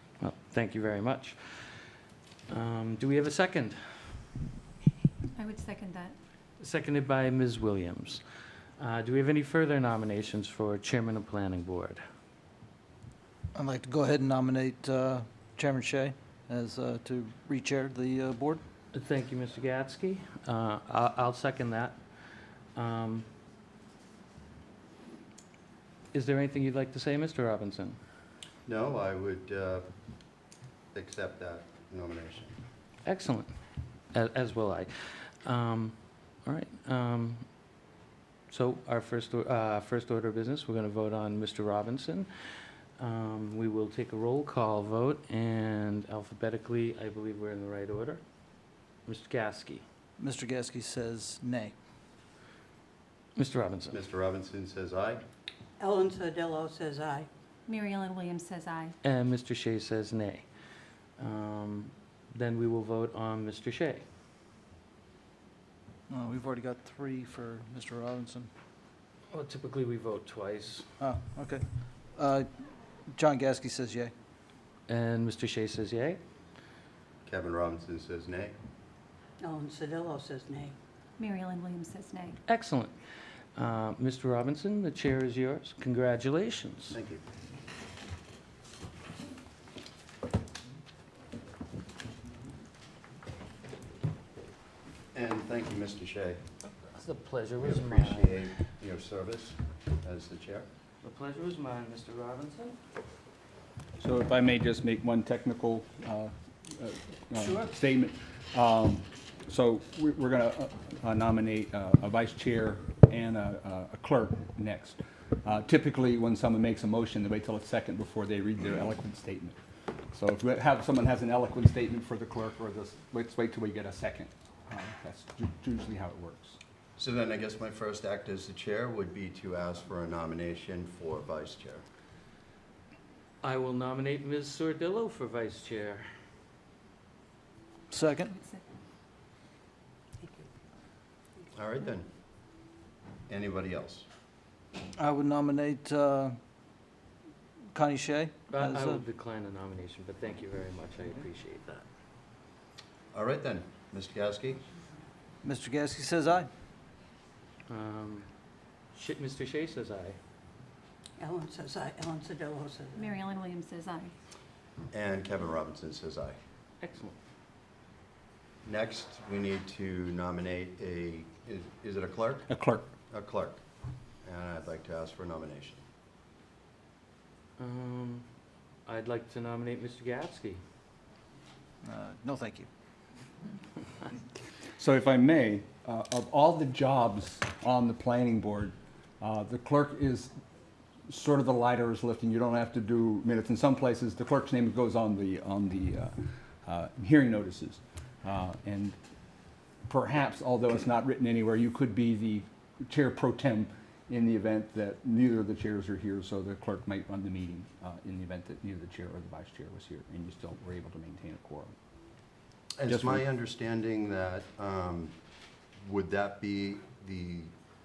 Well, thank you very much. Um, Do we have a second? I would second that. Seconded by Ms. Williams. Uh, Do we have any further nominations for Chairman of Planning Board? I'd like to go ahead and nominate uh, Chairman Shea as, uh, to re-chair the uh, board. Thank you, Mr. Gatsky. Uh, I- I'll second that. Um, Is there anything you'd like to say, Mr. Robinson? No, I would uh, accept that nomination. Excellent, A- as will I. Um, All right, um, so our first, or- uh, first order of business, we're going to vote on Mr. Robinson. Um, We will take a roll call vote, and alphabetically, I believe we're in the right order. Mr. Gasky, Mr. Gasky says nay. Mr. Robinson, Mr. Robinson says aye. Ellen Sodillo says aye. Mary Ellen Williams says aye. and Mr. Shea says nay. Um, Then we will vote on Mr. Shea. Uh, We've already got three for Mr. Robinson. Well, typically, we vote twice. Oh, okay. Uh, John Gasky says yay. And Mr. Shea says yay. Kevin Robinson says nay. Ellen Sodillo says nay. Mary Ellen Williams says nay. Excellent. Uh, Mr. Robinson, the chair is yours. Congratulations. Thank you. And thank you, Mr. Shea. The pleasure We appreciate your service as the chair. The pleasure is mine, Mr. Robinson. So if I may just make one technical uh, uh, uh, Sure. statement. Um, So we- we're going to nominate uh, a vice chair and a a clerk next. Uh, Typically, when someone makes a motion, they wait till a second before they read their eloquent statement. So if we have, someone has an eloquent statement for the clerk or this, let's wait till we get a second. Um, That's ju- usually how it works. So then I guess my first act as the chair would be to ask for a nomination for vice chair. I will nominate Ms. Sordillo for vice chair. I Second? would sec- All right then. Anybody else? I would nominate uh, Connie Shea. But as, I uh, will decline the nomination, but thank you very much. I appreciate that. All right then, Mr. Gasky? Mr. Gasky says aye. Um, Sh- Mr. Shea says aye. Ellen says aye. Ellen Sodillo says aye. Mary Ellen Williams says aye. And Kevin Robinson says aye. Excellent. Next, we need to nominate a, is- is it a clerk? A clerk. A clerk. And I'd like to ask for a nomination. Um, I'd like to nominate Mr. Gatsky. Uh, No, thank you. So if I may, uh, of all the jobs on the planning board, uh, the clerk is sort of the lighter is lifting. You don't have to do minutes. In some places, the clerk's name goes on the, on the uh, uh, hearing notices. Uh, And perhaps, although it's not written anywhere, you could be the chair pro tem in the event that neither of the chairs are here, so the clerk might run the meeting uh, in the event that neither the chair or the vice chair was here, and you still were able to maintain a quorum. It's Just my one. understanding that, um, would that be the